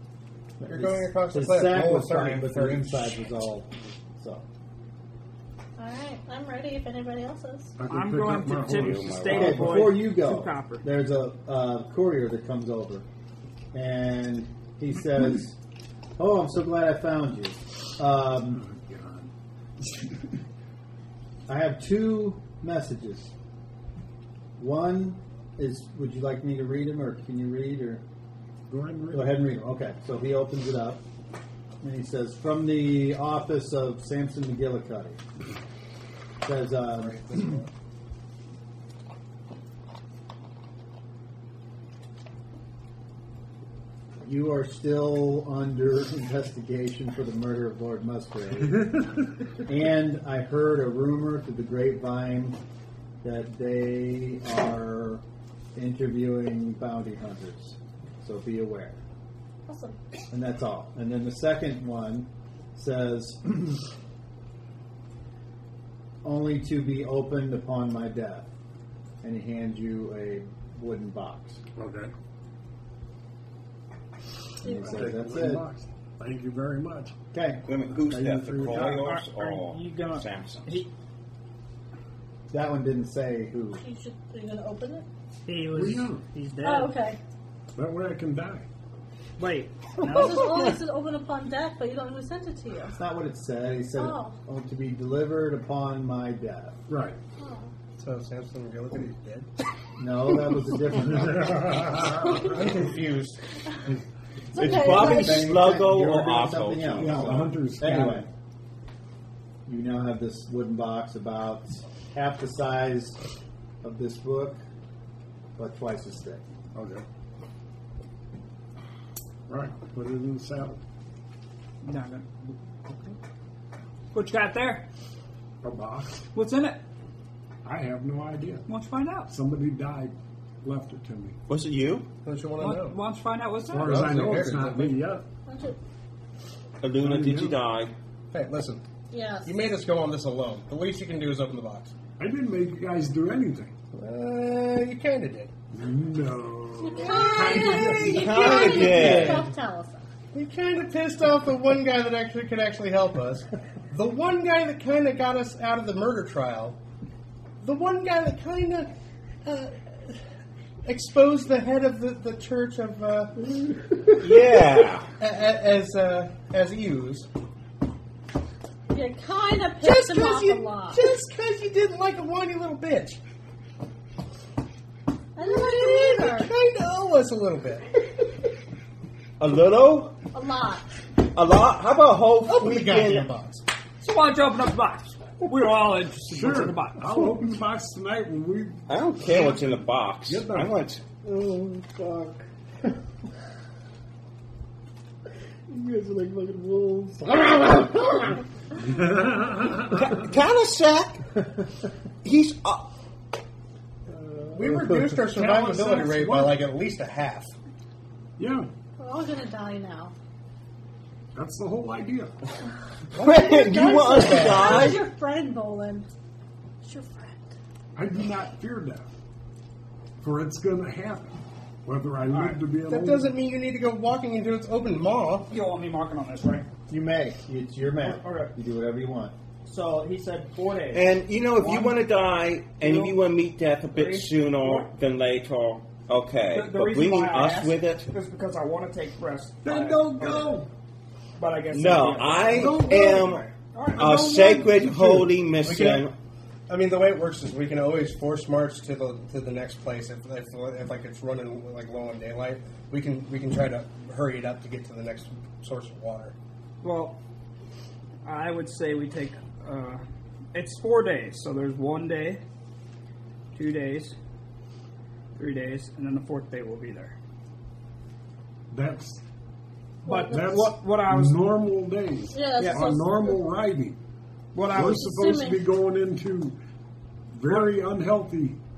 But You're his- going across the his cliff. sack Roll was a thirty, fine, but the thirty. inside was all. So I All right, I'm ready. If anybody else is, I can I'm pick going up to my tip horse. the Okay, stable boy. before you to go, copper. there's a uh, courier that comes over, and he says, "Oh, I'm so glad I found you. Um, I have two messages. One is, would you like me to read them, or can you read, or?" Go ahead and read. Go ahead and read them. Okay, so he opens it up and he says, "From the office of Samson McGillicuddy." Says, uh, "You are still under investigation for the murder of Lord Musgrave, and I heard a rumor through the grapevine that they are interviewing bounty hunters. So be aware." awesome. and that's all. And then the second one says, "Only to be opened upon my death," and he hands you a wooden box. Okay. And he says, Take the "That's wooden it." box. Thank you very much. Okay, Wait a minute, who's Are you that? The through- Croyos Are- are or you gonna- Samsons? He, that one didn't say who. You should. Are you gonna open it? he was. Well, yeah. He's dead. Oh, okay. That way I can die. Wait. This No. is all this is open upon death, but you don't know who sent it to you. That's not what it said. He said, Oh. "Oh, to be delivered upon my death." Right. Oh. So Samson McGillicuddy's dead. No, that was a different one. I'm confused. It's, It's okay, Bobby it's like- Sluggo You're or doing Otto. something else. Yeah, the hunters. Anyway, you now have this wooden box about half the size of this book, but twice as thick. Okay. Right. Put it in the saddle. no, no. What you got there? A box. What's in it? I have no idea. Why don't you find out? Somebody died, left it to me. Was it you? Don't you Why want to know? why don't you find out what's As in far it? as I know, it's not me yet. Don't you- Aluna, did you you. die? Hey, listen. Yes. You made us go on this alone. The least you can do is open the box. I didn't make you guys do anything. Uh, you kind of did. No. Kinda, kinda did. Don't tell us. We kind of pissed off the one guy that actually could actually help us. The one guy that kind of got us out of the murder trial. The one guy that kind of uh, exposed the head of the, the church of uh, Yeah. a- a- as uh, as ewes. You kind of Just pissed him off because a you lot. just because you didn't like a whiny little bitch. I didn't like him Kind of owe us a little bit. A little? either. A lot. A lot? How about a Oh, whole Open the goddamn weekend? box. So why don't you open up the box? We're all interested in what's in Sure. the box. I'll open the box tonight when we. I don't care what's in the box. Get them. I want. Oh, fuck. you guys are like fucking wolves. Kalasek! He's. Uh, We reduced our survivability rate by what? like at least a half. Yeah. We're all gonna die now. That's the whole idea. you want us to How's die? your friend, Boland? It's your friend. I do not fear death, for it's going to happen, whether I live to be an That old- doesn't mean you need to go walking into its open maw. You don't want me marking on this, right? You may. It's your map. Okay. You do whatever you want. So he said four days. And you know, if you One, want to die and if you want to meet death a bit three, sooner four. than later, okay. The- the but reason bringing why I us asked with it? is because I want to take rest. Then but- don't go. But I guess No, that's it. I Don't am a sacred holy mission. I mean, the way it works is we can always force march to the to the next place if, if, if like it's running like low on daylight. We can we can try to hurry it up to get to the next source of water. Well, I would say we take. Uh, it's four days, so there's one day, two days, three days, and then the fourth day will be there. That's But that's what what I was normal days Yeah, that's on supposed- normal riding. what I We're was supposed to assuming- be going into very unhealthy.